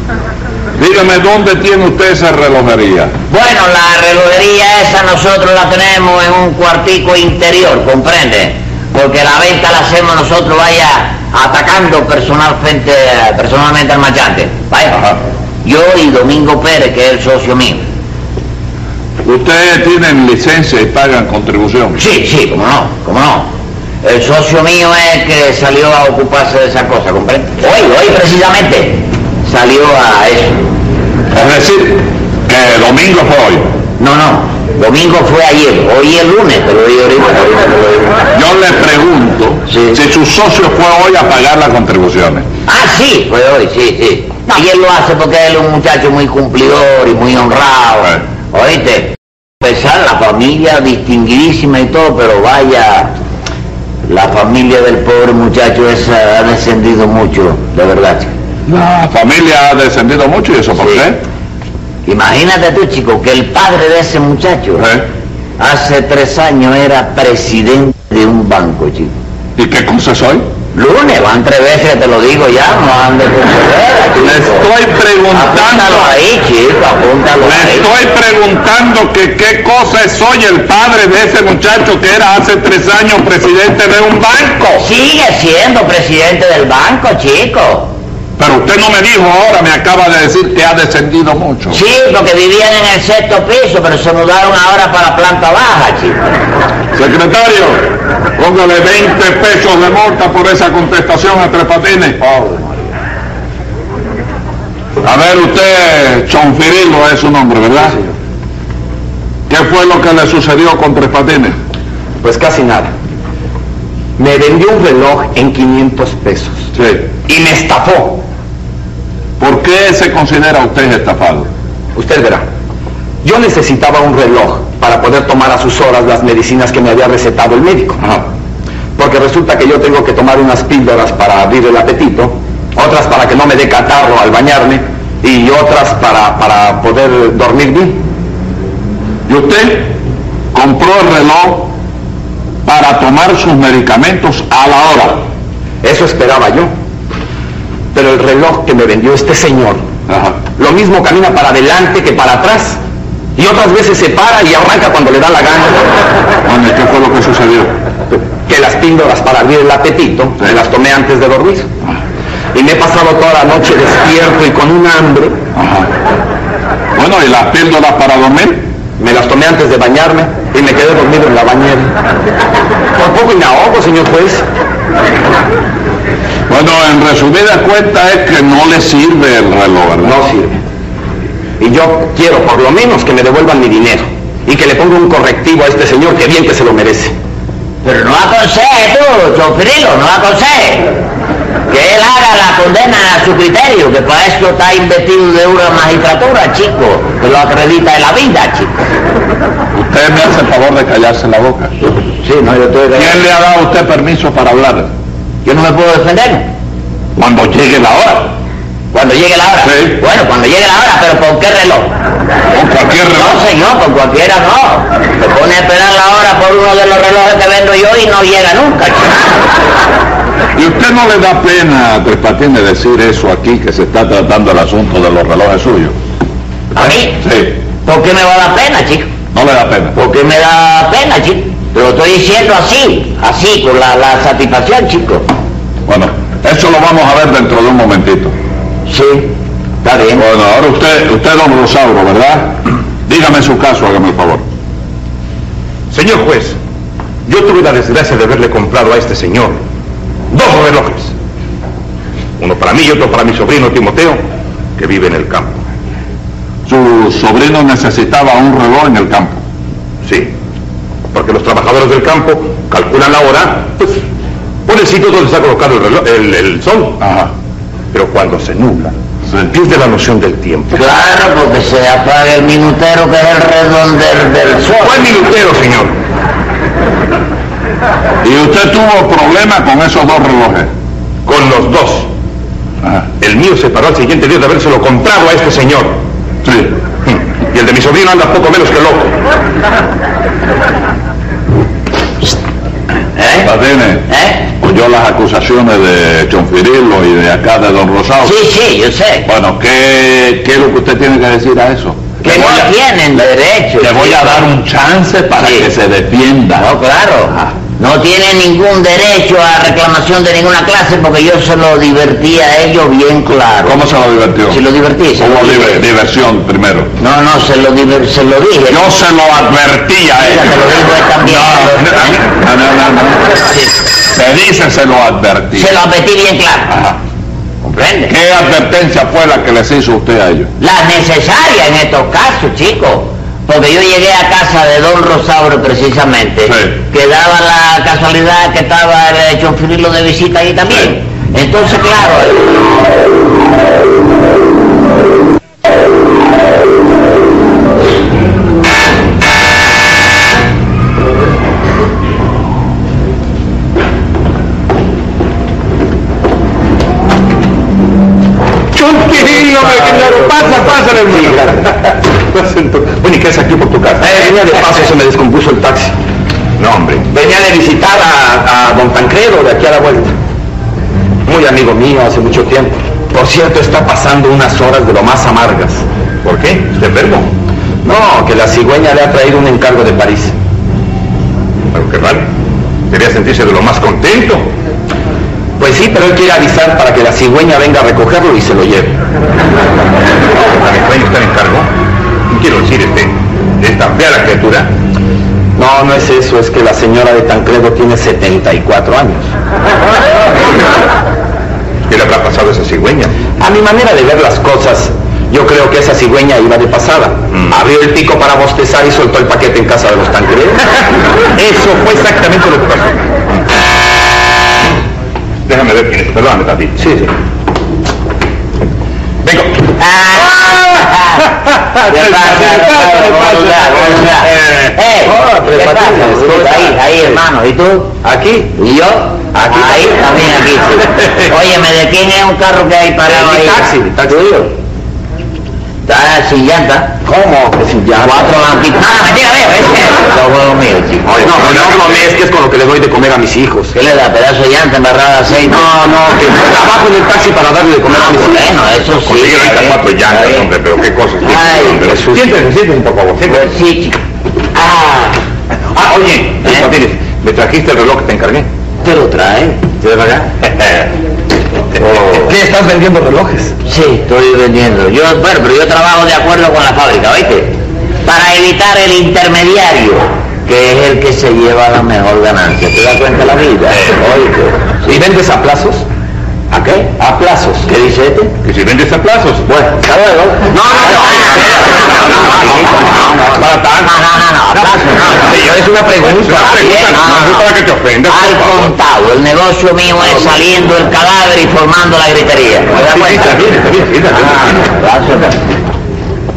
Dígame, ¿dónde tiene usted esa relojería? Bueno, la relojería esa nosotros la tenemos en un cuartico interior, ¿comprende? Porque la venta la hacemos nosotros, vaya, atacando personal frente- personalmente al machante. Vaya. Ajá. Yo y Domingo Pérez, que es el socio mío. Ustedes tienen licencia y pagan contribución. Sí, sí, cómo no, cómo no. El socio mío es el que salió a ocuparse de esa cosa, ¿comprende? Hoy, hoy precisamente salió a eso. Es decir, que domingo fue hoy. No, no, domingo fue ayer, hoy es lunes, pero hoy ahorita. te lo digo, te lo digo. Yo le pregunto Sí. si su socio fue hoy a pagar las contribuciones. Ah, sí, fue hoy, sí, sí. Y él lo hace porque él es un muchacho muy cumplidor y muy honrado. Oíste, a pesar la familia distinguidísima y todo, pero vaya, la familia del pobre muchacho esa ha descendido mucho, de verdad. chico. La familia ha descendido mucho y eso por Sí. qué. Imagínate tú, chico, que el padre de ese muchacho ¿Eh? hace tres años era presidente de un banco, chico. ¿Y qué cosa soy? Lunes, van tres veces, te lo digo ya, no andes con cholera, Le chico. estoy Apúntalo preguntando, ahí, chico, apúntalo le ahí. estoy preguntando que qué cosa es soy el padre de ese muchacho que era hace tres años presidente de un banco. Sigue siendo presidente del banco, chico. Pero usted no me dijo ahora, me acaba de decir que ha descendido mucho. Sí, porque vivían en el sexto piso, pero se mudaron ahora para la planta baja, chico. Secretario, póngale 20 pesos de multa por esa contestación a Tres Patines. A ver, usted, Chonfirilo es su nombre, ¿verdad? ¿Qué fue lo que le sucedió con Tres Patines? Pues casi nada. Me vendió un reloj en 500 pesos Sí. y me estafó. ¿Por qué se considera usted estafado? Usted verá. Yo necesitaba un reloj para poder tomar a sus horas las medicinas que me había recetado el médico. Porque resulta que yo tengo que tomar unas píldoras para abrir el apetito, otras para que no me dé catarro al bañarme y otras para, para poder dormir bien. Y usted compró el reloj para tomar sus medicamentos a la hora. Eso esperaba yo. Pero el reloj que me vendió este señor, Ajá. lo mismo camina para adelante que para atrás. Y otras veces se para y arranca cuando le da la gana. Bueno, ¿y qué fue lo que sucedió? que las píldoras para abrir el apetito me las tomé antes de dormir. Y me he pasado toda la noche despierto y con un hambre. Bueno, ¿y las píldoras para dormir? Me las tomé antes de bañarme y me quedé dormido en la bañera. Por poco y me ahogo, señor juez. Bueno, en resumidas cuentas es que no le sirve el reloj, ¿verdad? No sirve. Y yo quiero por lo menos que me devuelvan mi dinero y que le ponga un correctivo a este señor que bien que se lo merece. Pero no aconseje tú, Chofrilo, no aconseje. Que él haga la condena a su criterio, que para eso está investido de una magistratura, chico, que lo acredita en la vida, chico. Usted me hace el favor de callarse la boca. Sí, no, yo estoy de- ¿Quién le ha dado a usted permiso para hablar? Yo no me puedo defender. Cuando llegue la hora. Cuando llegue la hora. Sí. Bueno, cuando llegue la hora, pero ¿con qué reloj? Con cualquier No, reloj. señor, con cualquiera no. Se pone a esperar la hora por uno de los relojes que vendo yo y no llega nunca. ¿Y usted no le da pena, Tres Patines, decir eso aquí, que se está tratando el asunto de los relojes suyos? ¿A mí? Sí. ¿Por qué me va a dar pena, chico? No le da pena. ¿Por qué me da pena, chico? Te lo estoy diciendo así, así, con la, la satisfacción, chico. Bueno, eso lo vamos a ver dentro de un momentito. Sí, está bien. Bueno, ahora usted, usted es don Rosauro, ¿verdad? Dígame su caso, hágame el favor. Señor juez, yo tuve la desgracia de haberle comprado a este señor dos relojes. Uno para mí y otro para mi sobrino Timoteo, que vive en el campo. Su sobrino necesitaba un reloj en el campo. Sí, porque los trabajadores del campo calculan la hora, pues, por el sitio donde está colocado el, reloj- el- el sol. Ajá. Pero cuando se nubla, Sí. pierde la noción del tiempo. Claro, porque se apaga el minutero que es el redondel del ¿Cuál sol. minutero, señor? Y usted tuvo problemas con esos dos relojes. Con los dos. Ajá. El mío se paró al siguiente día de habérselo comprado a este señor. Sí. Y el de mi sobrino anda poco menos que loco. ¿Eh? Patines, ¿Eh? oyó las acusaciones de Chonfirilo y de acá de don Rosauro. Sí, sí, yo sé. Bueno, ¿qué, ¿qué es lo que usted tiene que decir a eso? Que no tienen derecho. Le voy a chico. dar un chance para Sí. que se defienda. No, claro. No no tiene ningún derecho a reclamación de ninguna clase porque yo se lo divertí a ellos bien claro. ¿Cómo se lo divertió? Se lo divertí, se lo Hubo dije. diver- diversión primero. No, no, se lo, diver- se lo dije. Yo se lo advertí a Mira, ellos. te lo digo yo también. No, no, no, no, no. Se dice se lo advertí. Se lo advertí bien claro. Ajá. ¿Comprende? ¿Qué advertencia fue la que les hizo usted a ellos? La necesaria en estos casos, chicos. Porque yo llegué a casa de don Rosauro precisamente, Sí. que daba la casualidad que estaba el chonfrilo de visita ahí también. Entonces, claro, Chonquilino, claro, pasa, pasa, hermano. Bueno, ¿y qué es aquí por tu casa? Venía de paso, se me descompuso el taxi. Eh, No, hombre. Venía de visitar a, a don Tancredo de aquí a la vuelta. Muy amigo mío hace mucho tiempo. Por cierto, está pasando unas horas de lo más amargas. ¿Por qué? ¿Está enfermo? No, que la cigüeña le ha traído un encargo de París. Pero qué raro. Debía sentirse de lo más contento. Pues sí, pero él quiere avisar para que la cigüeña venga a recogerlo y se lo lleve. ¿Tan extraño estar en cargo? Quiero decir, este, esta fea criatura. No, no es eso, es que la señora de Tancredo tiene 74 años. ¿Qué le habrá pasado a esa cigüeña? A mi manera de ver las cosas, yo creo que esa cigüeña iba de pasada. Abrió el pico para bostezar y soltó el paquete en casa de los Tancredos. Eso fue exactamente lo que pasó. Déjame ver quién es. Perdóname, Tati. Sí, sí. Vengo. ¿Qué pasa? ¿Qué pasa? ¿Cómo está? ¿Cómo está? Eh, Ah. Eh, ah, ¿qué tres pasa? patines, Bruto, ¿cómo está? Ahí, ahí, hermano. ¿Y tú? Aquí, ¿Y yo? Aquí ahí, también. también aquí. Óyeme, ¿de quién es un carro que hay parado el ahí? taxi, el taxi. Está sin llanta. ¿Cómo? Que si ya. Cuatro lampitas. Ah, mentira, veo, es Los huevos míos, chico. Oye, no, pero no lo es que es con lo que le doy de comer a mis hijos. ¿Qué le da? ¿Pedazo de llanta embarrada de aceite? No, no, que trabajo en el taxi para darle de comer a mis hijos. Bueno, eso sí. Consigue ahorita está bien, pues cuatro está llantas, bien. hombre, pero qué cosas. Ay, pero Jesús. siéntese, siéntese, por favor, siéntese. Pues sí, chico. Ah, Ah, oye, Luis Martínez, me trajiste el reloj que te encargué. ¿te lo trae? ¿Te ves acá? ¿Qué estás vendiendo relojes? Oh. Sí, estoy vendiendo. Yo, bueno, pero yo trabajo de acuerdo con la fábrica, ¿oíste? Para evitar el intermediario, que es el que se lleva la mejor ganancia. ¿Te das cuenta la vida? ¿Oíste? Eh. ¿Y vendes a plazos? ¿A qué? A plazos. ¿Qué dice este? Que si vendes a plazos. Bueno, Hasta luego. No, no, no. Para tanto. No, no, no, no, aplauso, no. Sí, Es una Es pregunta. una pregunta, no, no, no, no para que te ofendas, por Al favor. contado, el negocio mío es saliendo el cadáver y formando la gritería. ¿Te das Sí, sí, cuenta? está bien, está bien, sí, está bien. Ah, gracias.